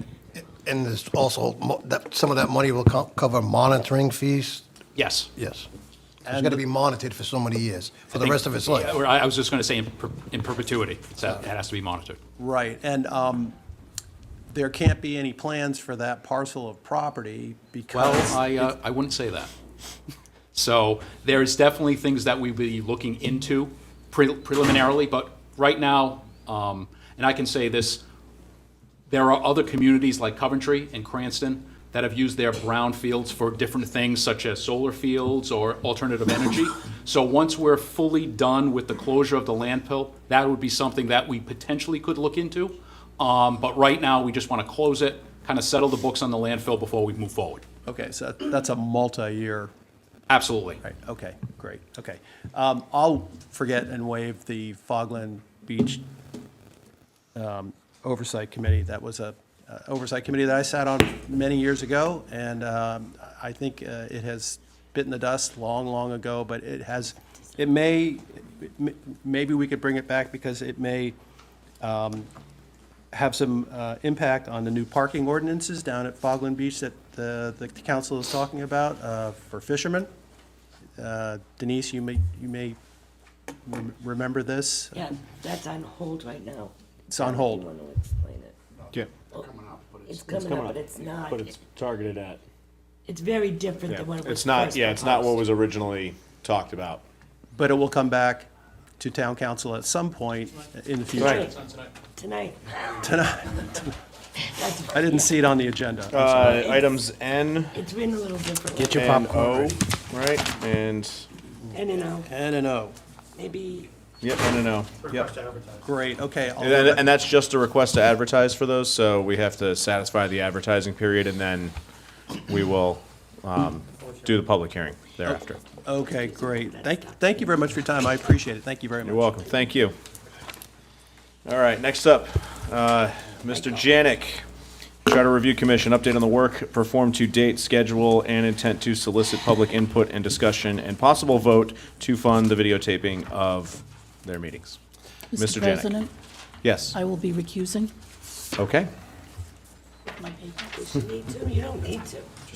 And there's also, mo- that, some of that money will co- cover monitoring fees? Yes. Yes. It's gonna be monitored for so many years, for the rest of its Yeah, life. or I I was just going to say in per- in perpetuity. It's that- That has to be monitored. Right, and um, there can't be any plans for that parcel of property Well, because, I, uh, I wouldn't say that. So there is definitely things that we'll be looking into pre- preliminarily, but right now, um, and I can say this, there are other communities like Coventry and Cranston that have used their brown fields for different things such as solar fields or alternative energy. So once we're fully done with the closure of the landfill, that would be something that we potentially could look into. Um, but right now, we just want to close it, kind of settle the books on the landfill before we move forward. okay, so that's a multi-year, Absolutely. right, okay, great, okay. Um, I'll forget and waive the Fogland Beach um, Oversight Committee. That was a uh, oversight committee that I sat on many years ago, and um, I think uh, it has bitten the dust long, long ago, but it has, it may, m- maybe we could bring it back because it may have some uh, impact on the new parking ordinances down at Fogland Beach that the, the council is talking about uh, for fishermen. Uh, Denise, you may, you may rem- remember this. Yeah, that's on hold right now. It's on hold. If you want to explain it. Yeah. It's coming up, but it's not. But it's targeted at. It's very different than what it was. It's not, first yeah, it's not what proposed. was originally talked about. But it will come back to town council at some point in the future. Tonight. I didn't see it on the agenda. I'm sorry. Uh, items N It's written a little differently. Get your and popcorn O, ready. right? And, And, you know, N and O. maybe yep, N and O. Yep. Great, okay. I'll- And, then- and that's just a request to advertise for those, so we have to satisfy the advertising period and then we will, um, do the public hearing thereafter. Okay, great. Thank, thank you very much for your time. I appreciate it. Thank you very much. You're welcome. Thank you. All right, next up, uh, Mr. Janik, Charter Review Commission, update on the work performed to date, schedule, and intent to solicit public input and discussion and possible vote to fund the videotaping of their meetings. Mr. Janik. President, Yes, I will be recusing okay. my paper. you need to, you don't need to.